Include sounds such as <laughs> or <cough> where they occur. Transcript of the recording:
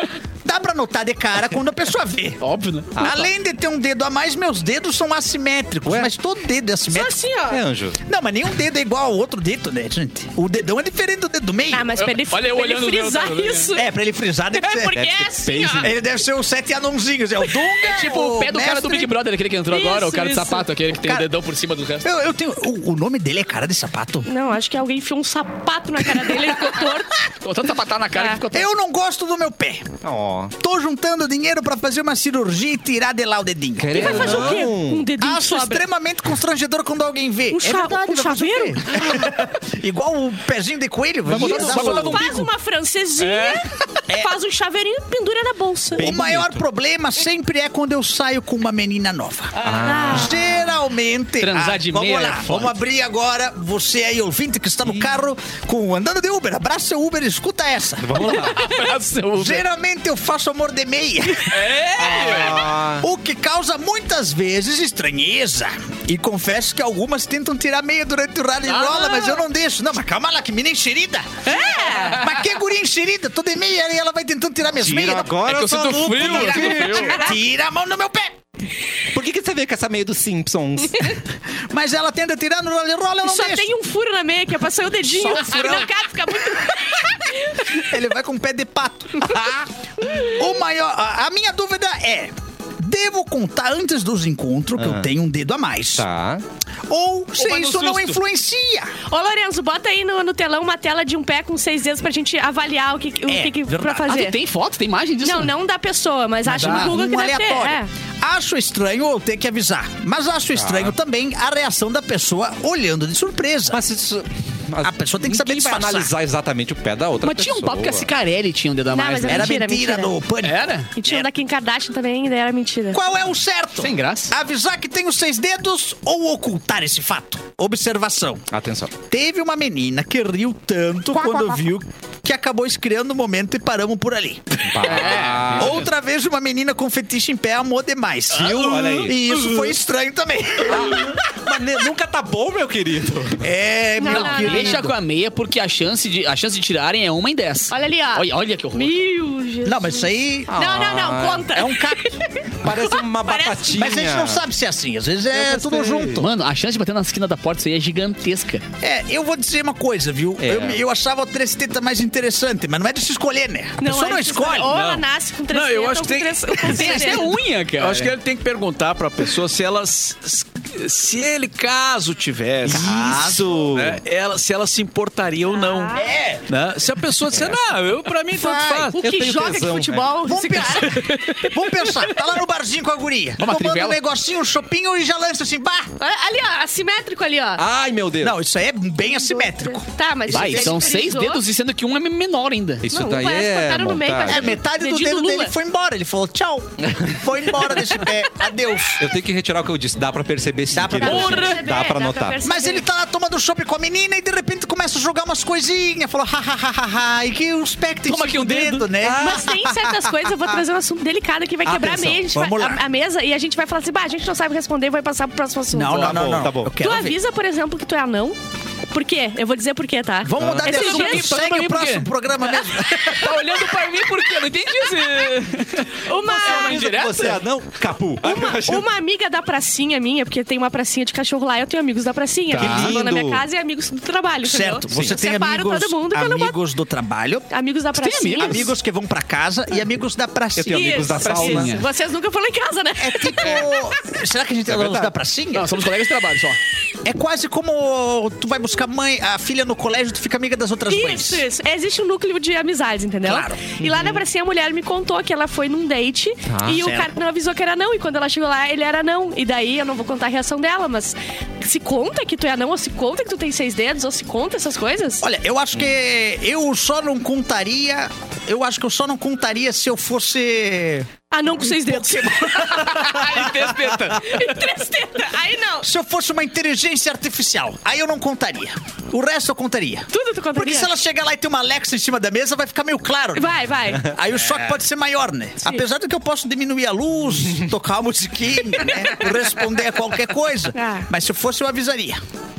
dá pra notar de cara quando a pessoa vê. Óbvio, né? Além de ter um dedo a mais, meus dedos são assimétricos. Mas todo dedo é Só assimétrico. assim, ó. É, anjo. Não, mas nenhum dedo é igual ao outro dedo, né, gente? O dedão é diferente do dedo do meio. Ah, mas pra ele, Olha eu pra ele olhando o meu frisar também, né? isso. É, pra ele frisar, <laughs> deve É ser. porque deve é ter assim, peso, né? ó. Ele deve ser os sete anãozinhos. É o Dunga, Tipo o pé do cara do mestre. Big Brother, aquele que entrou agora, Isso, o cara de isso. sapato, aquele que tem o Cara- dedão por cima do resto. Eu, eu tenho. O, o nome dele é cara de sapato? Não, acho que alguém enfiou um sapato na cara dele e ficou torto. Tô tanto sapatar na cara É. que ficou Eu não gosto do meu pé. Ó. Tô juntando dinheiro pra fazer uma cirurgia e tirar de lá o dedinho. Ele vai fazer o quê? Um dedinho de Acho sobra. extremamente constrangedor quando alguém vê. É Um cha- um vai fazer o chaveiro? quê? <laughs> Igual o pezinho de coelho. vai botar- botar vai só- botar no Faz uma francesinha, faz um chaveirinho e pendura na bolsa. O maior problema sempre é quando eu saio com uma menina nova. Ah. Ah. Geralmente. ah, Transar de vamos meia lá, é foda. vamos abrir agora. Você aí, ouvinte, que está no carro com andando de Uber. Abraça seu Uber, e escuta essa. Abraço. Geralmente eu faço amor de meia. É. O que causa muitas vezes estranheza. E confesso que algumas tentam tirar meia durante o rally rola, mas eu não deixo. Não, mas calma lá, que mina enxerida. É! Mas que guria enxerida? Tô de meia e ela vai tentando tirar minhas meias. Tira Não, agora, É que eu eu sou sinto louco. frio, eu sinto frio. <laughs> Tira a mão do meu pé! Por que, que você veio com essa meia dos Simpsons? Mas ela tenta tirar no rally rola, eu não Só deixo. tem um furo na meia que é pra sair o dedinho. Só um furão. Não cabe, fica muito... Ele vai com o pé de pato. o maior. A, a minha dúvida é. Devo contar antes dos encontros que eu tenho um dedo a mais. <laughs> Ah. tá. Ou se vai no isso não susto. influencia. Ô, Lorenzo, bota aí no, no telão uma tela de um pé com seis dedos pra gente avaliar o que, o É, que, que pra verdade. Ah, fazer. tu tem né? foto? Tem imagem disso? Não, não da pessoa, mas acho Tá? no Google que Um deve ter. É. aleatório. Acho estranho eu ter que avisar. Mas Tá. acho estranho também a reação da pessoa olhando de surpresa. Mas isso. A pessoa tem que saber Ninguém vai disfarçar. analisar exatamente o pé da outra. Mas tinha um papo que a pessoa. Cicarelli tinha um dedo a Não, mais, mas né? Era Mentira, mentira, mentira. no pânico. Era? E tinha o da Kim Kardashian também, ainda era mentira. Qual é o certo? Sem graça. Avisar que tenho seis dedos ou ocultar esse fato? Observação. Atenção. Teve uma menina que riu tanto quando viu que acabou esfriando o momento e paramos por ali. É. Ah, Outra vez uma menina com fetiche em pé amou demais. Viu? olha aí. E isso foi estranho também. <laughs> mas ne- nunca tá bom, meu querido. É, meu Não, não, querido. Deixa com a meia, porque a chance de, a chance de tirarem é uma em dez. Olha ali, ó. Olha, olha que horror. Meu Jesus. Não, mas isso aí... Não, não, não, conta. É um cacto. Parece uma Parece- batatinha. Mas a gente não sabe se é assim. Às vezes é tudo junto. Mano, a chance de bater na esquina da porta isso aí é gigantesca. É, eu vou dizer uma coisa, viu? É. Eu, eu achava o três tetas mais interessante, mas não é de se escolher, né? A pessoa é não isso, escolhe. Ou ela Não. nasce com três Não, eu dedos, acho ou que tem- com três- com Tem seis até dedos. unha, cara. Eu acho que ele tem que perguntar pra pessoa se ela. Se ele, caso tivesse. Isso. né, ela, se ela se importaria ou não. Ah. É. né? Se a pessoa disser, não, eu, pra mim tanto Vai. faz. O Eu que tenho joga de tesão, futebol? Vamos esse cara? pensar. Vamos pensar. Tá lá no barzinho com a guria. Uma tomando trivela? um negocinho, um chopinho e já lança assim, bah! Ah, Ali, ó, assimétrico ali, ó. Ai, meu Deus. Não, isso aí é bem assimétrico. Tá, mas Vai, ele são seis superiorizou. dedos e sendo que um é menor ainda. isso não, daí parece que é. cortaram no meio, montagem. É, parece- metade do Dedinho dedo Lula. dele foi embora. Ele falou, tchau. Foi embora desse pé. Adeus. Eu tenho que retirar o que eu disse. Dá pra perceber sim, Dá pra querido. perceber, Dá dá pra pra notar. perceber. Mas ele tá lá tomando chopp com a menina e de repente começa a jogar umas coisinhas. Falou, ha, ha, ha, ha, ha. E que os pés que tem Toma cinco aqui um dedo. dedos, né? Mas tem certas coisas, eu vou trazer um assunto delicado que vai quebrar a, Atenção, meia, a gente vamos vai- lá. a- a mesa e a gente vai falar assim, bah, a gente não sabe responder, vai passar pro próximo assunto. Não, Tá não, não, bom, não. tá bom. Eu quero Tu ver. avisa, por exemplo, que tu é anão. Por quê? Eu vou dizer por quê, tá? Vamos mudar de Esses assunto. dias- Só pra Segue mim, o por quê? próximo programa mesmo. tá olhando pra mim por quê? Não entendi Ah. esse... Uma, indireta? Você é não? Capu. uma, uma amiga da pracinha minha, porque tem uma pracinha de cachorro lá, eu tenho amigos da pracinha. Tá. Amigos na minha Lindo. casa e amigos do trabalho, Certo. entendeu? Você Eu tem separo amigos, todo mundo quando eu boto amigos do trabalho, amigos da tem pracinha. amigos que vão pra casa e amigos da pracinha. tenho amigos da Isso, sauna. isso. Vocês nunca foram em casa, né? É tipo. Será que a gente é alunos da pracinha? Não, somos colegas de trabalho só. É quase como tu vai buscar mãe, a filha no colégio, tu fica amiga das outras mães. Isso, isso. Existe um núcleo de amizades, entendeu? É, Claro. E lá na pracinha a mulher me contou que ela foi num date e o Tá. Certo. cara não avisou que era não. E quando ela chegou lá, ele era não. E daí eu não vou contar a reação dela, mas se conta que tu é não, ou se conta que tu tem seis dedos, ou se conta essas coisas. Olha, eu acho que eu só não contaria. Eu acho que eu só não contaria se eu fosse. Ah, não com seis dedos. Em três tetas. <laughs> Em três tetas. Aí não. Se eu fosse uma inteligência artificial. Aí eu não contaria. O resto eu contaria. Tudo tu contaria? Porque se ela chegar lá e ter uma Alexa em cima da mesa, vai ficar meio claro. né? Vai, vai. Aí o choque pode ser maior, né? Apesar do que eu posso diminuir a luz, tocar a musiquinha, né? Responder a qualquer coisa. Ah. Mas se eu fosse, eu avisaria.